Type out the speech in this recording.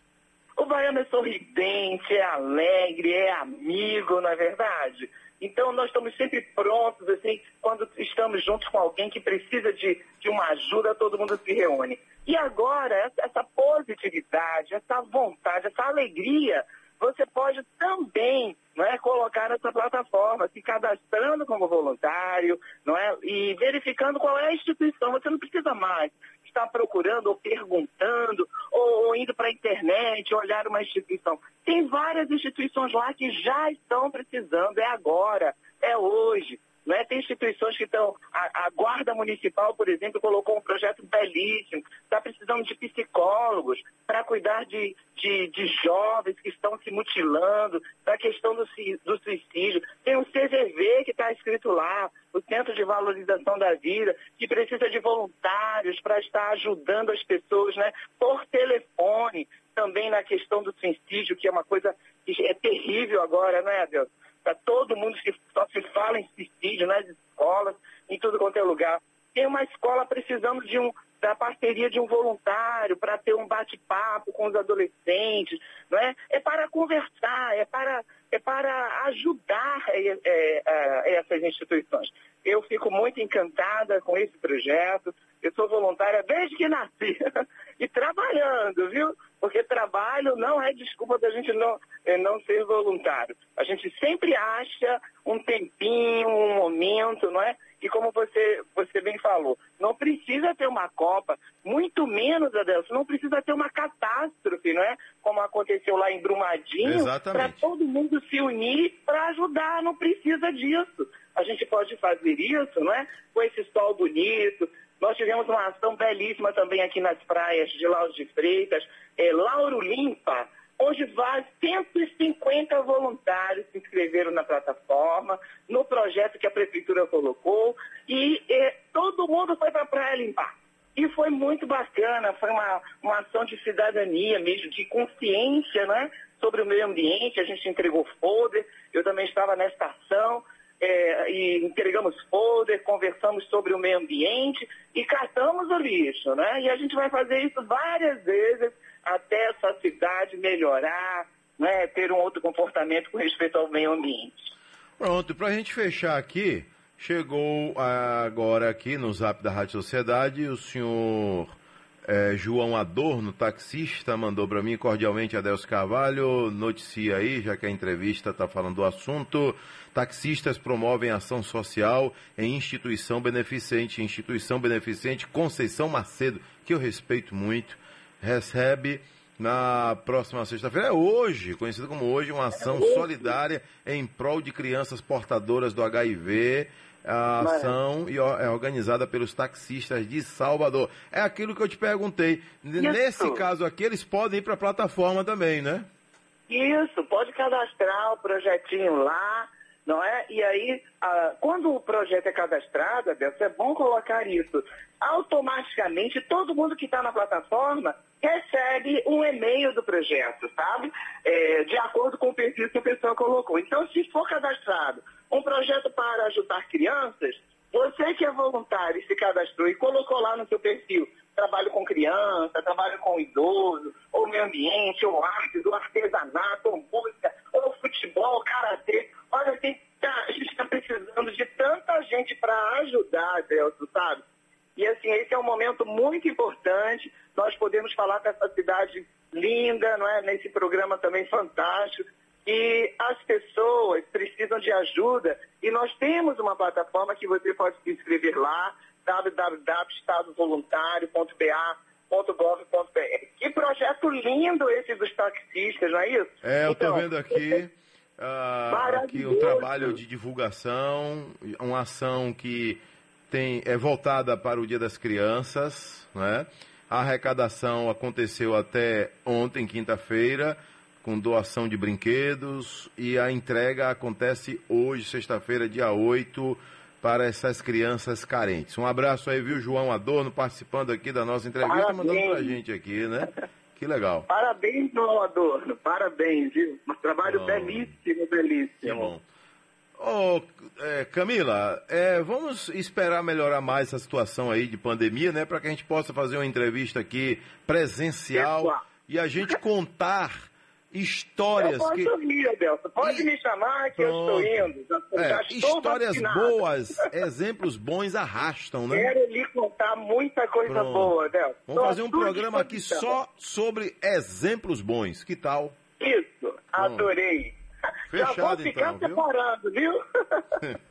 O baiano é sorridente, é alegre, é amigo, não é verdade? Então, nós estamos sempre prontos, assim, quando estamos juntos com alguém que precisa de, de uma ajuda, todo mundo se reúne. E agora, essa positividade, essa vontade, essa alegria, você pode também não é, colocar nessa plataforma, se cadastrando como voluntário, não é, e verificando qual é a instituição. Você não precisa mais estar procurando ou perguntando ou, ou indo para a internet olhar uma instituição. Tem várias instituições lá que já estão precisando, é agora, é hoje. Né? Tem instituições que estão. A, a, Guarda Municipal, por exemplo, colocou um projeto belíssimo, está precisando de psicólogos para cuidar de, de, de, jovens que estão se mutilando, da questão do, do suicídio. Tem o CVV que está escrito lá, o Centro de Valorização da Vida, que precisa de voluntários para estar ajudando as pessoas né, por telefone, também na questão do suicídio, que é uma coisa que é terrível agora, não é, Deus? Para todo mundo se, só se fala em suicídio nas escolas, em tudo quanto é lugar. Tem uma escola precisando de um, da parceria de um voluntário para ter um bate-papo com os adolescentes, não é? É para conversar, é para, é para ajudar é, é, é, essas instituições. Eu fico muito encantada com esse projeto. Eu sou voluntária desde que nasci e trabalhando, viu? Trabalho não é desculpa da gente não, é, não ser voluntário. A gente sempre acha um tempinho, um momento, não é? E como você, você bem falou, não precisa ter uma Copa, muito menos, Adelson, não precisa ter uma catástrofe, não é? Como aconteceu lá em Brumadinho, para todo mundo se unir para ajudar, não precisa disso. A gente pode fazer isso, não é? Com esse sol bonito, nós tivemos uma ação belíssima também aqui nas praias de Lauro de Freitas, é, Lauro Limpa, onde vários 150 voluntários se inscreveram na plataforma, no projeto que a prefeitura colocou, e é, todo mundo foi para a praia limpar. E foi muito bacana, foi uma, uma ação de cidadania mesmo, de consciência né, sobre o meio ambiente. A gente entregou folder, eu também estava nessa ação, é, e entregamos folder, conversamos sobre o meio ambiente e catamos o lixo, né? E a gente vai fazer isso várias vezes até essa cidade melhorar, né? ter um outro comportamento com respeito ao meio ambiente. Pronto, para a gente fechar aqui, chegou agora aqui no Zap da Rádio Sociedade o senhor é, João Adorno, taxista, mandou para mim cordialmente Adelso Carvalho, noticia aí, já que a entrevista está falando do assunto. Taxistas promovem ação social em instituição beneficente. Instituição beneficente Conceição Macedo, que eu respeito muito, recebe na próxima sexta-feira, é hoje, conhecido como hoje, uma ação solidária em prol de crianças portadoras do HIV a ação é organizada pelos taxistas de Salvador. É aquilo que eu te perguntei. Isso. Nesse caso aqui, eles podem ir para a plataforma também, né? Isso, pode cadastrar o projetinho lá. não é? E aí, quando o projeto é cadastrado, Adelson, é bom colocar isso. Automaticamente, todo mundo que está na plataforma recebe um e-mail do projeto, sabe? É, de acordo com o perfil que a pessoa colocou. Então, se for cadastrado um projeto para ajudar crianças, você que é voluntário e se cadastrou e colocou lá no seu perfil trabalho com criança, trabalho com idoso, ou meio ambiente, ou artes, ou artesanato, ou música, ou futebol, karatê. Olha, tem, tá, a gente está precisando de tanta gente para ajudar, Delso, sabe? E assim, esse é um momento muito importante. Nós podemos falar com essa cidade linda, não é? Nesse programa também fantástico. E as pessoas precisam de ajuda e nós temos uma plataforma que você pode se inscrever lá, www.estadovoluntário.ba.gov.br. Que projeto lindo esse dos taxistas, não é isso? É, eu estou então, vendo aqui, uh, aqui um trabalho de divulgação, uma ação que tem, é voltada para o Dia das Crianças, né? A arrecadação aconteceu até ontem, quinta-feira, com doação de brinquedos, e a entrega acontece hoje, sexta-feira, dia 8, para essas crianças carentes. Um abraço aí, viu, João Adorno, participando aqui da nossa entrevista, Parabéns. mandando pra gente aqui, né? Que legal. Parabéns, João Adorno. Parabéns, viu? Um trabalho bom. belíssimo, belíssimo. Que bom. Ô, é, Camila, é, vamos esperar melhorar mais essa situação aí de pandemia, né? Para que a gente possa fazer uma entrevista aqui presencial Pessoal. e a gente contar histórias eu posso que. Ir, Adelson. Pode e... me chamar que Pronto. eu estou indo. Já, é, já estou histórias vacinado. boas, exemplos bons arrastam, né? Quero lhe contar muita coisa Pronto. boa, Adelson. Vamos fazer um programa aqui só sobre exemplos bons. Que tal? Isso, Pronto. adorei. Fechado, já vou ficar então, separando, viu?